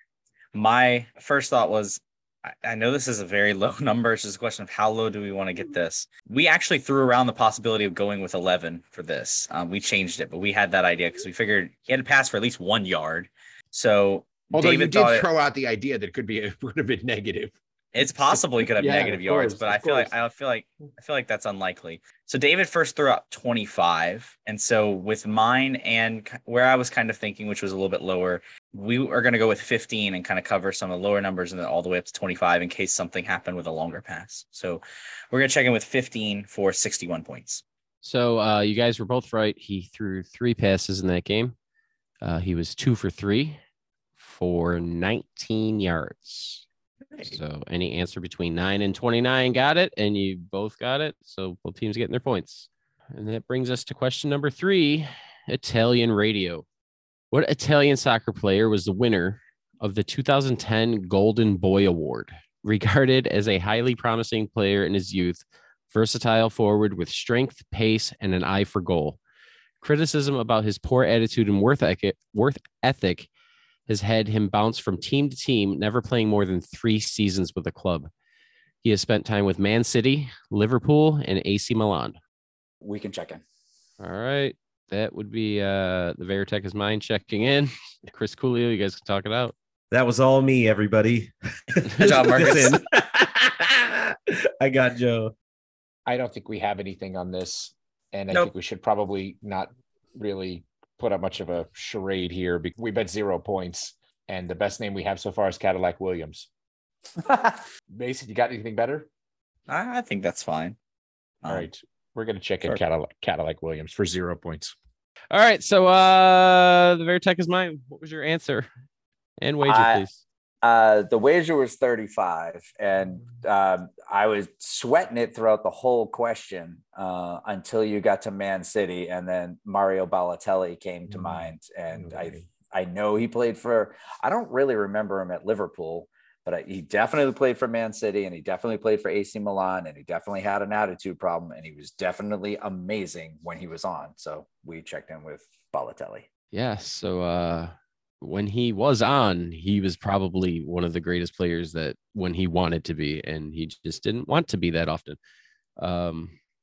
My first thought was, I, know this is a very low number. It's just a question of how low do we want to get this. We actually threw around the possibility of going with 11 for this. Um, we changed it, but we had that idea because we figured he had to pass for at least one yard. So Although David you did it- throw out the idea that it could be it would have been negative. It's possible he could have Yeah, negative of yards, but I feel like. I feel like I feel like that's unlikely. So David first threw out 25, and so with mine and where I was kind of thinking, which was a little bit lower, we are going to go with 15 and kind of cover some of the lower numbers, and then all the way up to 25 in case something happened with a longer pass. So we're going to check in with 15 for 61 points. So uh, you guys were both right. He threw three passes in that game. Uh, he was two for three for 19 yards. So any answer between nine and 29 got it, and you both got it. So both teams getting their points. And that brings us to question number three Italian radio. What Italian soccer player was the winner of the 2010 Golden Boy Award? Regarded as a highly promising player in his youth, versatile forward with strength, pace, and an eye for goal. Criticism about his poor attitude and worth ethic, has had him bounce from team to team, never playing more than three seasons with the club. He has spent time with Man City, Liverpool, and AC Milan. We can check in. All right. That would be uh the Veritech is mine checking in. Chris Coolio, you guys can talk it out. That was all me, everybody. Good job, Markkus. Listen. I got Joe. I don't think we have anything on this, and I Nope. think we should probably not really put up much of a charade here. because We bet zero points, and the best name we have so far is Cadillac Williams. Mason, you got anything better? I, I think that's fine. All Um, right, we're gonna check in sure. Cadillac, Cadillac Williams for zero points. All right. So uh the Veritech is mine. What was your answer? And wager, I- please. Uh, the wager was 35, and um, I was sweating it throughout the whole question uh, until you got to Man City, and then Mario Balotelli came to Mm. mind, and I I know he played for. I don't really remember him at Liverpool, but I, he definitely played for Man City, and he definitely played for AC Milan, and he definitely had an attitude problem, and he was definitely amazing when he was on. So we checked in with Balotelli. Yeah. So uh when he was on, he was probably one of the greatest players that when he wanted to be, and he just didn't want to be that often. Um,